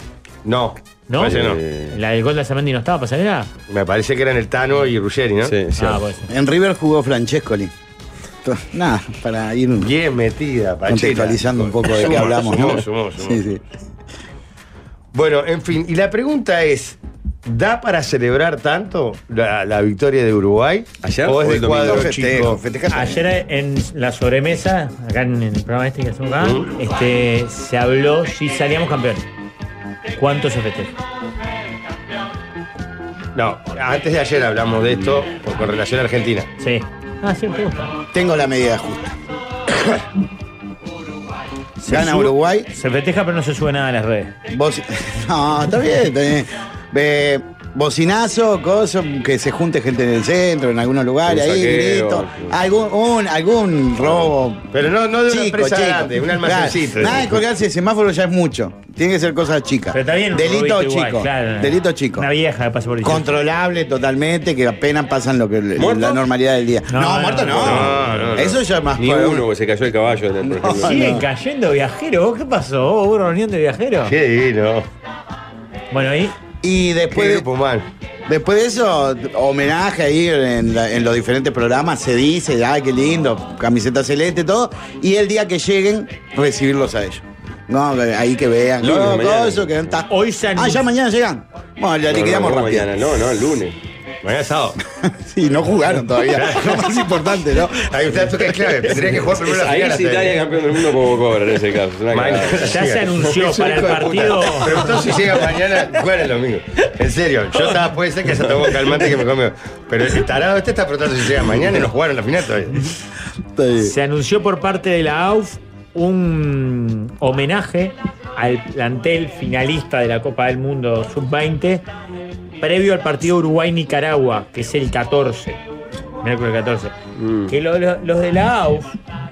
No, ¿No? Parece no. Eh, La del gol de Azamendi no estaba Pasarela. Me parece que eran el Tano y Ruggeri, ¿no? sí, sí. Ah, puede ser. En River jugó Francescoli. To- Nada, para ir Bien metida, Pachela. contextualizando un poco de qué Sumamos, hablamos. ¿no? sumamos, sumamos, sumamos. Sí, sí. Bueno, en fin, y la pregunta es: ¿da para celebrar tanto la, la victoria de Uruguay? ¿Ayer ¿O es o el de domingo? cuadro No festejo, chico? festejar. Ayer en la sobremesa, acá en el programa este que hacemos acá, este, se habló si salíamos campeones. ¿Cuánto se festeja? No, antes de ayer hablamos de esto por- con relación a Argentina. Sí. Ah, sí, me gusta. Tengo la medida justa. Se Gana sube- Uruguay. Se festeja, pero no se sube nada a las redes. Boci- No, está bien, está bien. Ve, bocinazo, coso, que se junte gente en el centro, en algunos lugares, Un ahí, saqueo, grito. sí. Algún, un- algún robo. Pero no, no de una chico, empresa chico. grande, un Claro, almacencito. Nada de colgarse de semáforo ya es mucho. Tiene que ser cosas chicas. Pero está bien. un Delito robito chico. igual, claro. Delito chico. Una vieja que pasa por el Controlable totalmente, que apenas pasan lo que ¿Muerto? la normalidad del día. No, No, no, muerto no. no, no, no. Eso ya es más Ni para- uno, porque se cayó el caballo en el por ejemplo. Siguen no. cayendo viajeros. ¿Vos ¿Qué pasó? ¿Vos ¿Hubo reunión de viajeros? Qué divino. Bueno, ahí. Y Qué después, grupo, man. Después de eso, homenaje ahí en, la- en los diferentes programas, se dice, ay, qué lindo, camiseta celeste, todo. Y el día que lleguen, recibirlos a ellos. No, que- ahí que vean. Lunes, No, mañana. coso, que no está. Hoy se Ah, anuncia- ya mañana llegan. Bueno, la No, no, liquidamos no, rápido. mañana, no, no, el lunes. Mañana es sábado. Sí, no jugaron todavía. Lo más importante, ¿no? Ahí usted toca es clave. Tendría que jugar primero la Ahí final. sí hasta Italia ahí. campeón del mundo como cobra en ese caso. Es una Mañana. cagada. Ya se anunció para el partido. Preguntó si llega mañana, juega el domingo. En serio, yo estaba, puede ser que se tomó calmante que me comió. Pero el tarado este está preguntando si llega mañana y no jugaron la final todavía. Está bien. Se anunció por parte de la AUF un homenaje al plantel finalista de la Copa del Mundo Sub-20 previo al partido Uruguay-Nicaragua, que es el 14, miércoles 14. Que lo- lo- los de la AUF,